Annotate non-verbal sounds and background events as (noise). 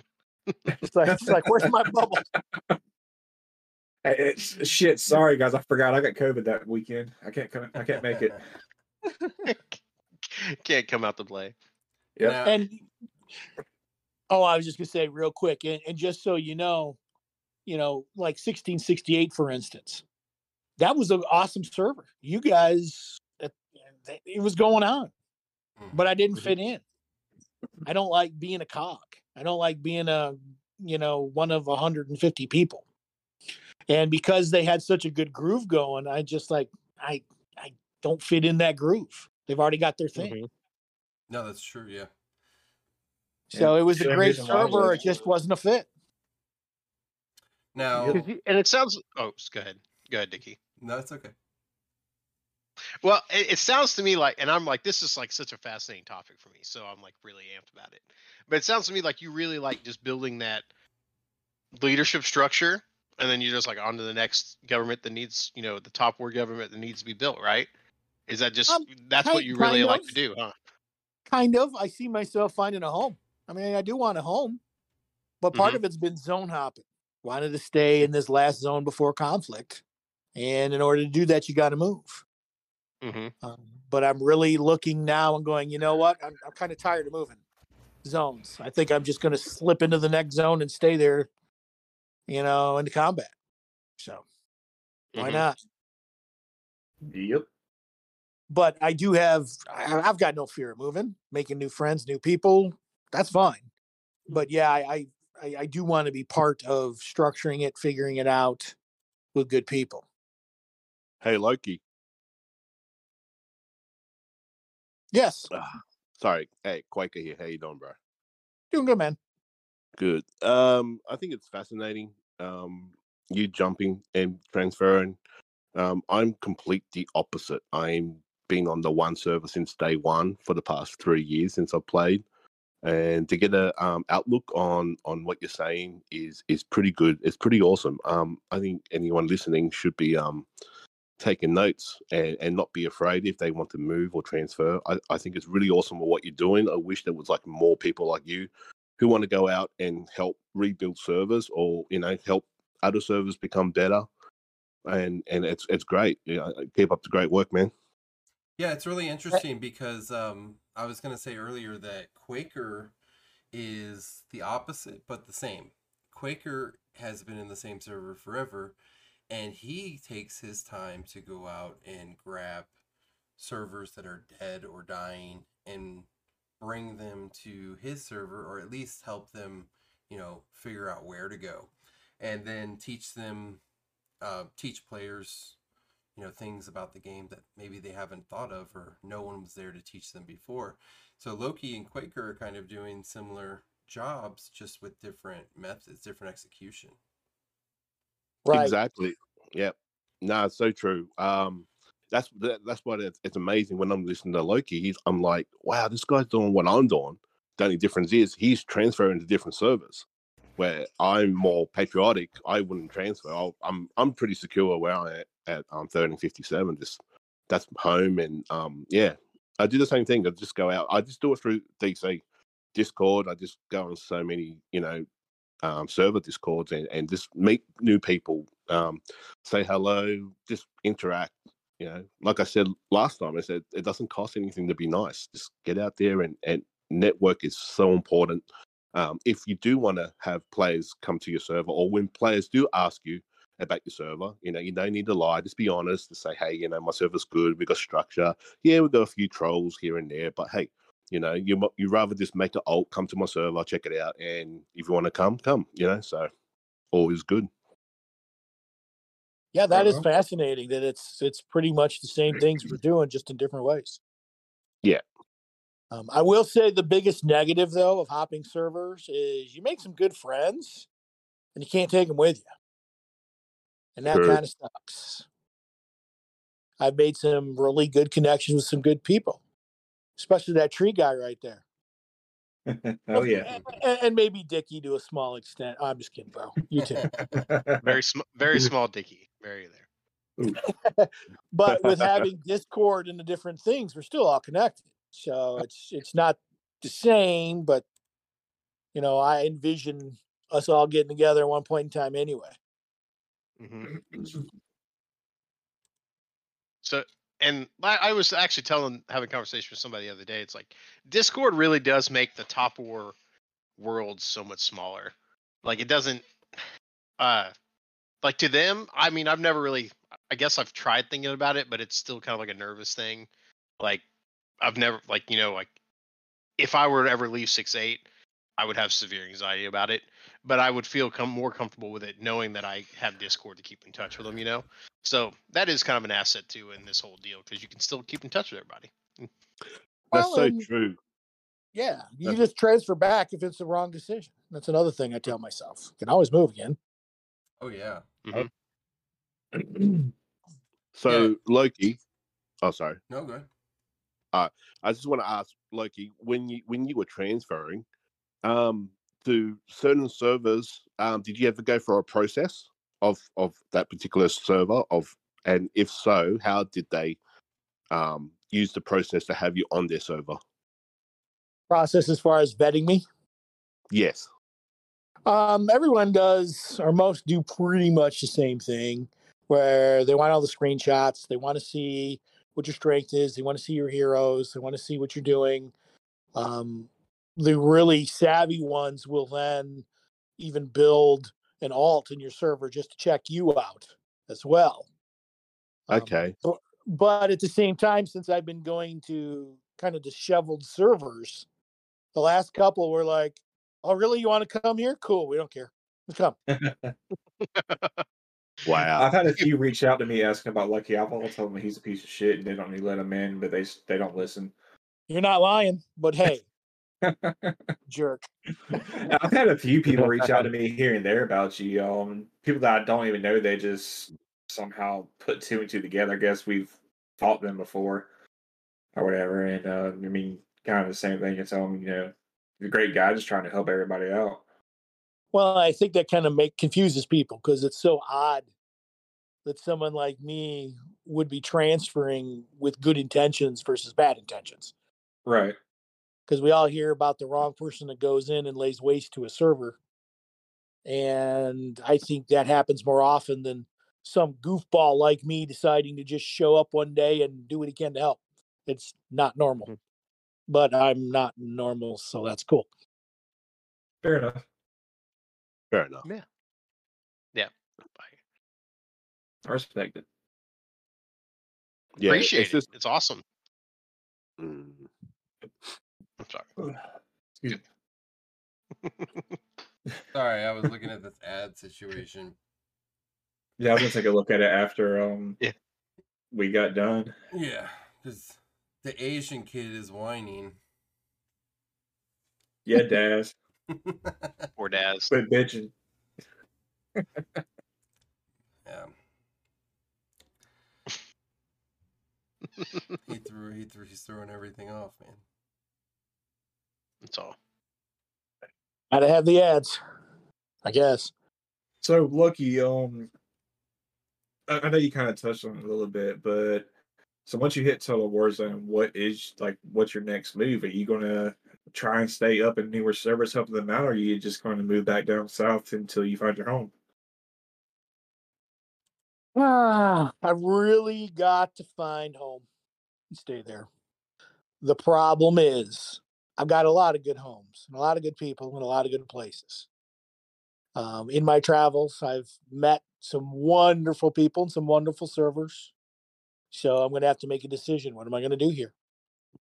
It's like, it's like where's my bubble? (laughs) It's, shit, sorry guys, I forgot I got COVID that weekend. I can't come. I can't make it. (laughs) Can't come out to play. Yeah. And oh, I was just gonna say real quick, and, and just so you know, you know, like 1668, for instance, that was an awesome server. You guys, it, it was going on. But I didn't Mhm. fit in. I don't like being a cog. I don't like being a, you know, one of 150 people. And because they had such a good groove going, I just like I I don't fit in that groove. They've already got their thing. Mhm. no, that's true. Yeah. So it was a great reason why I server. It just wasn't a fit. Now, 'Cause you- And it sounds. Oh, go ahead. Go ahead, Dickie. no, it's okay. Well, it, it sounds to me like, and I'm like, this is like such a fascinating topic for me. So I'm like really amped about it. But it sounds to me like you really like just building that leadership structure, and then you're just like on to the next government that needs, you know, the top war government that needs to be built, right? Is that just Um, that's what you really like of. to do, huh? Kind of. I see myself finding a home. I mean, I do want a home, but part Mhm. of it's been zone hopping. Wanted to stay in this last zone before conflict. And in order to do that, you got to move. Hmm Um, but I'm really looking now and going, you know what? I'm, I'm kind of tired of moving zones. I think I'm just going to slip into the next zone and stay there, you know, into combat. So why Mhm. not? Yep. But I do have, I, I've got no fear of moving, making new friends, new people. That's fine. But yeah, I, I, I, I do want to be part of structuring it, figuring it out with good people. Hey, Loki. Yes, Sorry. Hey, Quaker here. How you doing, bro? doing good, man. Good. Um, I think it's fascinating. Um, you jumping and transferring Um, I'm complete the opposite. I'm been on the one server since day one for the past three years since I've played, and to get a um, outlook on on what you're saying is is pretty good. It's pretty awesome. Um, I think anyone listening should be um, taking notes and, and not be afraid if they want to move or transfer. I, I think it's really awesome with what you're doing. I wish there was like more people like you who want to go out and help rebuild servers or you know help other servers become better. And and it's it's great. Yeah, keep up the great work, man. Yeah, it's really interesting because um, I was going to say earlier that Quaker is the opposite but the same. Quaker has been in the same server forever, and he takes his time to go out and grab servers that are dead or dying and bring them to his server or at least help them, you know, figure out where to go. And then teach them uh, teach players you know things about the game that maybe they haven't thought of or no one was there to teach them before. So loki and quaker are kind of doing similar jobs just with different methods different execution Right. Exactly. Yep. No, it's so true. Um, that's that, that's what it's, it's amazing when I'm listening to Loki. He's I'm like, wow, this guy's doing what I'm doing. The only difference is he's transferring to different servers. Where I'm more patriotic, I wouldn't transfer. I'll, I'm I'm pretty secure where I am at um 1357. Just that's home, and um yeah, I do the same thing. I just go out. I just do it through DC, Discord. I just go on so many you know um, server discords and, and just meet new people, um, say hello, just interact. You know, like I said last time, I said it doesn't cost anything to be nice. Just get out there and, and network is so important. Um, if you do want to have players come to your server, or when players do ask you about your server, you know, you don't need to lie. Just be honest to say, hey, you know, my server's good. We got structure. Yeah, we got a few trolls here and there, but hey, you know, you you rather just make an alt, come to my server, check it out, and if you want to come, come. You know, so all is good. Yeah, that is fascinating. That it's it's pretty much the same things we're doing, just in different ways. Yeah. Um, I will say the biggest negative though of hopping servers is you make some good friends, and you can't take them with you, and that kind of sucks. I've made some really good connections with some good people, especially that tree guy right there. (laughs) oh yeah. and, and maybe Dickie to a small extent. I'm just kidding, bro. You too. (laughs) Very sm- very small dicky. Very there. (laughs) but with having discord and the different things we're still all connected so it's it's not the same but you know i envision us all getting together at one point in time anyway hmm (clears throat) So, and I, was actually telling, having a conversation with somebody the other day. It's like Discord really does make the top war world so much smaller. Like it doesn't, uh, like to them. I mean, I've never really. I guess I've tried thinking about it, but it's still kind of like a nervous thing. Like I've never, like you know, like if I were to ever leave six eight, I would have severe anxiety about it. But I would feel com- more comfortable with it knowing that I have Discord to keep in touch with them. You know. So that is kind of an asset too in this whole deal because you can still keep in touch with everybody. Mm. That's Well, so and- true. yeah you That's- just transfer back if it's the wrong decision that's another thing i tell myself you can always move again oh yeah mm-hmm. (clears throat) So Loki, oh sorry, no good uh, I just want to ask Loki when you when you were transferring, um, to certain servers, um, did you ever go for a process of of that particular server of, and if so, how did they, um, use the process to have you on their server? process as far as vetting me Yes. Um, everyone does, or most do pretty much the same thing, where they want all the screenshots. They want to see what your strength is. They want to see your heroes. They want to see what you're doing. Um, the really savvy ones will then even build an alt in your server just to check you out as well. Um, Okay. but, but at the same time, since I've been going to kind of disheveled servers, the last couple were like, "Oh, really? You want to come here? Cool. We don't care. Let's come." (laughs) (laughs) Wow. I've had a few reach out to me asking about Lucky Apple. I tell them he's a piece of shit and they don't need to let him in, but they they don't listen. You're not lying, but hey, (laughs) jerk. I've had a few people reach out to (laughs) me here and there about you. Um, people that I don't even know. They just somehow put two and two together. I guess we've fought them before or whatever. And uh, I mean, kind of the same thing. It's um, you know, the great guy just trying to help everybody out. Well, I think that kind of make confuses people because it's so odd that someone like me would be transferring with good intentions versus bad intentions. Right. Because we all hear about the wrong person that goes in and lays waste to a server. And I think that happens more often than some goofball like me deciding to just show up one day and do what he can to help. It's not normal. Mhm. But I'm not normal, so that's cool. Fair enough. Fair enough. Yeah. Yeah. I respect it. Yeah, Appreciate it's it. It's awesome. mm, I'm sorry. Excuse me. (laughs) Sorry, I was looking at this ad situation. Yeah, I was gonna take a look at it after um Yeah. we got done. Yeah, because the Asian kid is whining. Yeah, Daz. (laughs) Poor Daz. Quit bitching. yeah. (laughs) he threw. He threw. He's throwing everything off, man. That's all. Gotta have the ads, I guess. So Lucky, um I, I know you kind of touched on it a little bit, but so once you hit Total Warzone, what is like what's your next move? Are you gonna try and stay up in newer servers helping them out, or are you just gonna move back down south until you find your home? Ah, I really got to find home and stay there. The problem is, I've got a lot of good homes and a lot of good people and a lot of good places. Um, in my travels, I've met some wonderful people and some wonderful servers. So I'm going to have to make a decision. What am I going to do here?